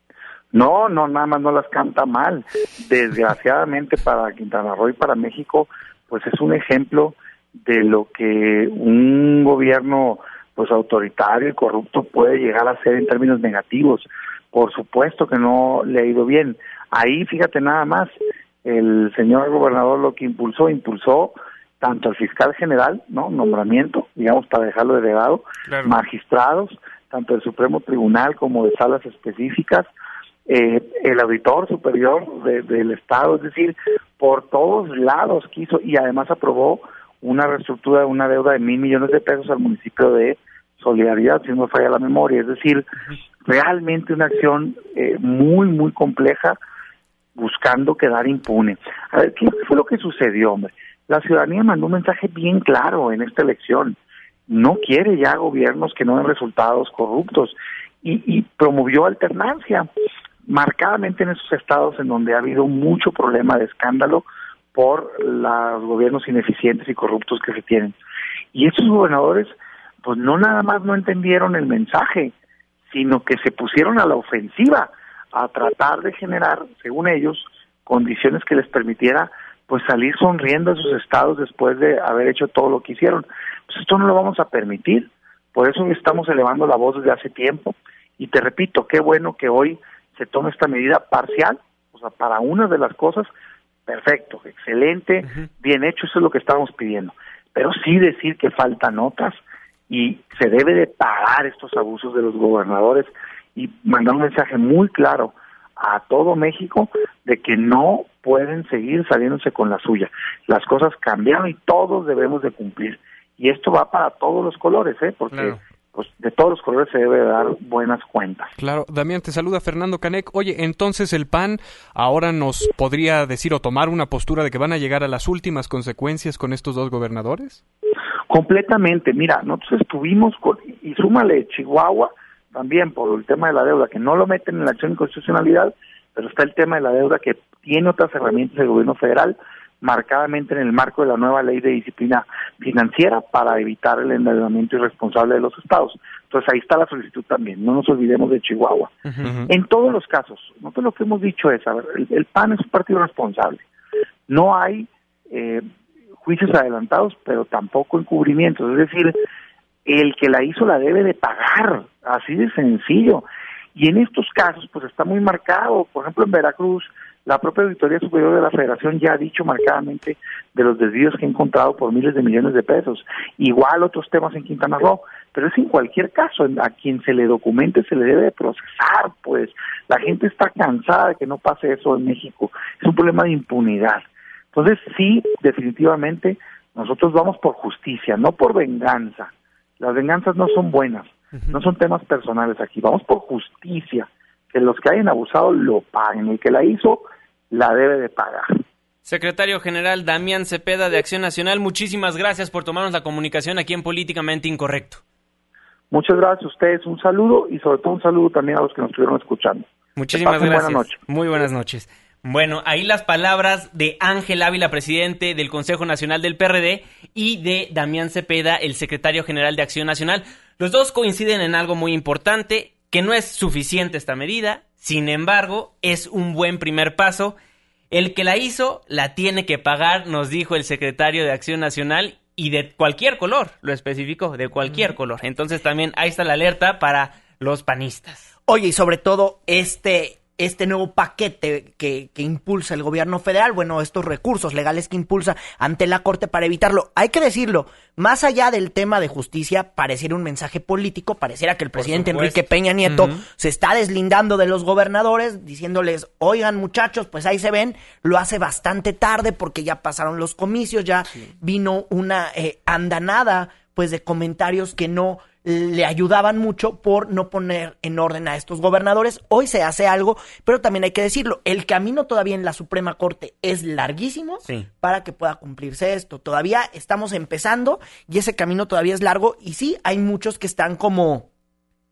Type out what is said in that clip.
No, no, nada más no las canta mal. Desgraciadamente para Quintana Roo y para México, pues es un ejemplo de lo que un gobierno pues autoritario y corrupto puede llegar a ser en términos negativos. Por supuesto que no le ha ido bien. Ahí, fíjate nada más, el señor gobernador lo que impulsó, impulsó tanto al fiscal general, ¿no? Nombramiento, digamos, para dejarlo de legado, magistrados, tanto del Supremo Tribunal como de salas específicas, eh, el auditor superior del Estado, es decir, por todos lados quiso y además aprobó una reestructura de una deuda de mil millones de pesos al municipio de Solidaridad, si no me falla la memoria, es decir, realmente una acción eh, muy, muy compleja buscando quedar impune. A ver, ¿qué fue lo que sucedió, hombre? La ciudadanía mandó un mensaje bien claro en esta elección. No quiere ya gobiernos que no den resultados corruptos y, y promovió alternancia marcadamente en esos estados en donde ha habido mucho problema de escándalo por los gobiernos ineficientes y corruptos que se tienen. Y estos gobernadores, pues no nada más no entendieron el mensaje, sino que se pusieron a la ofensiva a tratar de generar, según ellos, condiciones que les permitiera pues salir sonriendo de sus estados después de haber hecho todo lo que hicieron. Pues esto no lo vamos a permitir. Por eso estamos elevando la voz desde hace tiempo. Y te repito, qué bueno que hoy se tome esta medida parcial, o sea, para una de las cosas, perfecto, excelente, bien hecho, eso es lo que estábamos pidiendo. Pero sí decir que faltan otras y se debe de pagar estos abusos de los gobernadores y mandar un mensaje muy claro a todo México de que no pueden seguir saliéndose con la suya. Las cosas cambiaron y todos debemos de cumplir. Y esto va para todos los colores, ¿eh? Porque pues de todos los colores se debe dar buenas cuentas. Claro, Damián, te saluda Fernando Canec. Oye, entonces el PAN ahora nos podría decir o tomar una postura de que van a llegar a las últimas consecuencias con estos dos gobernadores? Completamente. Mira, nosotros estuvimos con, y súmale Chihuahua también por el tema de la deuda, que no lo meten en la acción de constitucionalidad, pero está el tema de la deuda que tiene otras herramientas del gobierno federal, marcadamente en el marco de la nueva ley de disciplina financiera para evitar el endeudamiento irresponsable de los estados. Entonces ahí está la solicitud también, no nos olvidemos de Chihuahua. En todos los casos, nosotros lo que hemos dicho es, a ver, el, PAN es un partido responsable. No hay eh, juicios adelantados, pero tampoco encubrimientos. Es decir, el que la hizo la debe de pagar, así de sencillo. Y en estos casos, pues está muy marcado. Por ejemplo, en Veracruz, la propia Auditoría Superior de la Federación ya ha dicho marcadamente de los desvíos que ha encontrado por miles de millones de pesos. Igual otros temas en Quintana Roo, pero es en cualquier caso, a quien se le documente se le debe de procesar, pues la gente está cansada de que no pase eso en México. Es un problema de impunidad. Entonces, sí, definitivamente, nosotros vamos por justicia, no por venganza. Las venganzas no son buenas, no son temas personales aquí, vamos por justicia, que los que hayan abusado lo paguen, el que la hizo la debe de pagar. Secretario General Damián Cepeda de Acción Nacional, muchísimas gracias por tomarnos la comunicación aquí en Políticamente Incorrecto. Muchas gracias a ustedes, un saludo y sobre todo un saludo también a los que nos estuvieron escuchando. Muchísimas gracias. Buenas noches. Muy buenas noches. Bueno, ahí las palabras de Ángel Ávila, presidente del Consejo Nacional del PRD, y de Damián Cepeda, el secretario general de Acción Nacional. Los dos coinciden en algo muy importante, que no es suficiente esta medida, sin embargo, es un buen primer paso. El que la hizo la tiene que pagar, nos dijo el secretario de Acción Nacional, y de cualquier color, lo especificó, de cualquier color. Entonces también ahí está la alerta para los panistas. Oye, y sobre todo este este nuevo paquete que, que, impulsa el gobierno federal, bueno, estos recursos legales que impulsa ante la Corte para evitarlo. Hay que decirlo, más allá del tema de justicia, pareciera un mensaje político, pareciera que el presidente Enrique Peña Nieto se está deslindando de los gobernadores, diciéndoles, oigan muchachos, pues ahí se ven, lo hace bastante tarde porque ya pasaron los comicios, ya vino una eh, andanada pues de comentarios que no le ayudaban mucho por no poner en orden a estos gobernadores. Hoy se hace algo, pero también hay que decirlo, el camino todavía en la Suprema Corte es larguísimo para que pueda cumplirse esto. Todavía estamos empezando y ese camino todavía es largo y sí, hay muchos que están como